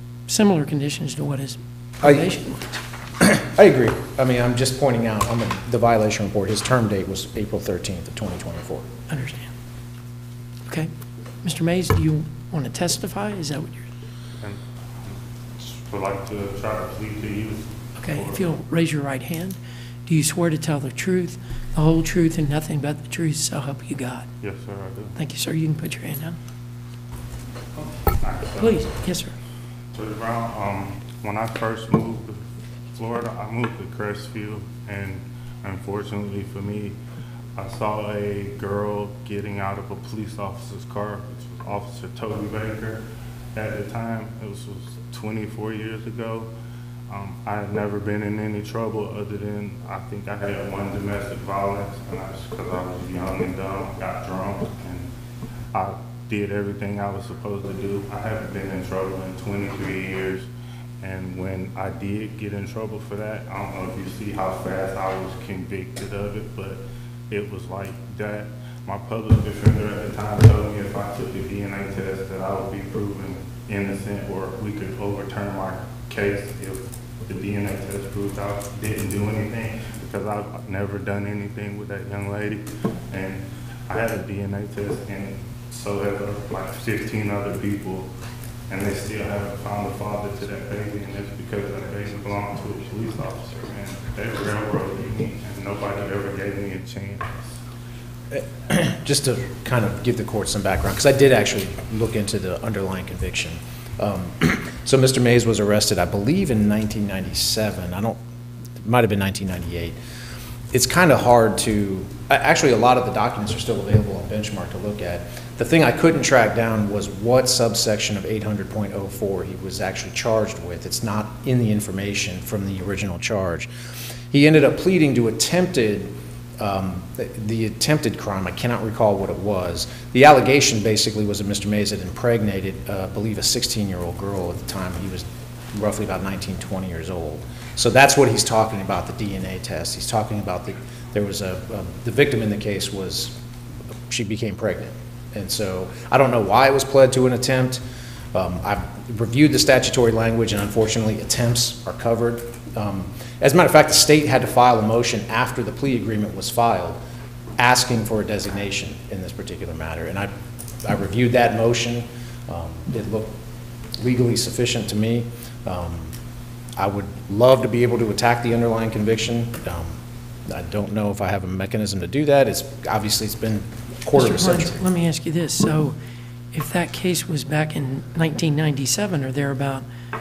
similar conditions to what his I- probation was. I agree. I mean, I'm just pointing out on the, the violation report, his term date was April 13th of 2024. Understand. Okay. Mr. Mays, do you want to testify? Is that what you're, and would like to try to plead to you. okay, if you'll raise your right hand. Do you swear to tell the truth, the whole truth, and nothing but the truth, so help you God? Yes, sir, I do. Thank you, sir. You can put your hand down. Thank you, sir. Please, yes, sir. Judge Brown, um, when I first moved to Florida, I moved to Crestview, and unfortunately for me, I saw a girl getting out of a police officer's car, which was Officer Toby Baker. At the time, it was, was twenty-four years ago. Um, I had never been in any trouble other than, I think I had one domestic violence, and that's because I was young and dumb, got drunk, and I did everything I was supposed to do. I haven't been in trouble in 23 years. And when I did get in trouble for that, I don't know if you see how fast I was convicted of it, but it was like that. My public defender at the time told me if I took a DNA test that I would be proven innocent or we could overturn my case if the DNA test proved I didn't do anything because I've never done anything with that young lady. And I had a DNA test and so have uh, like fifteen other people, and they still haven't found the father to that baby, and it's because that baby belonged to a police officer, and they railroaded me, and nobody ever gave me a chance. Just to kind of give the court some background, because I did actually look into the underlying conviction. Um, So Mr. Mays was arrested, I believe, in 1997. I don't, it might have been 1998. It's kind of hard to, actually, a lot of the documents are still available on Benchmark to look at. The thing I couldn't track down was what subsection of 800.04 he was actually charged with. It's not in the information from the original charge. He ended up pleading to attempted um, the- the attempted crime, I cannot recall what it was. The allegation basically was that Mr. Mays had impregnated, uh, I believe, a 16-year-old girl at the time. He was roughly about 19, 20 years old. So that's what he's talking about, the DNA test. He's talking about the, there was a, a- the victim in the case was, she became pregnant. And so I don't know why it was pled to an attempt. Um, I've reviewed the statutory language, and unfortunately, attempts are covered. Um, As a matter of fact, the state had to file a motion after the plea agreement was filed, asking for a designation in this particular matter. And I, I reviewed that motion. Um, It looked legally sufficient to me. Um, I would love to be able to attack the underlying conviction. Um, I don't know if I have a mechanism to do that. It's, obviously, it's been a quarter of a century. Let me ask you this, so if that case was back in 1997 or thereabout,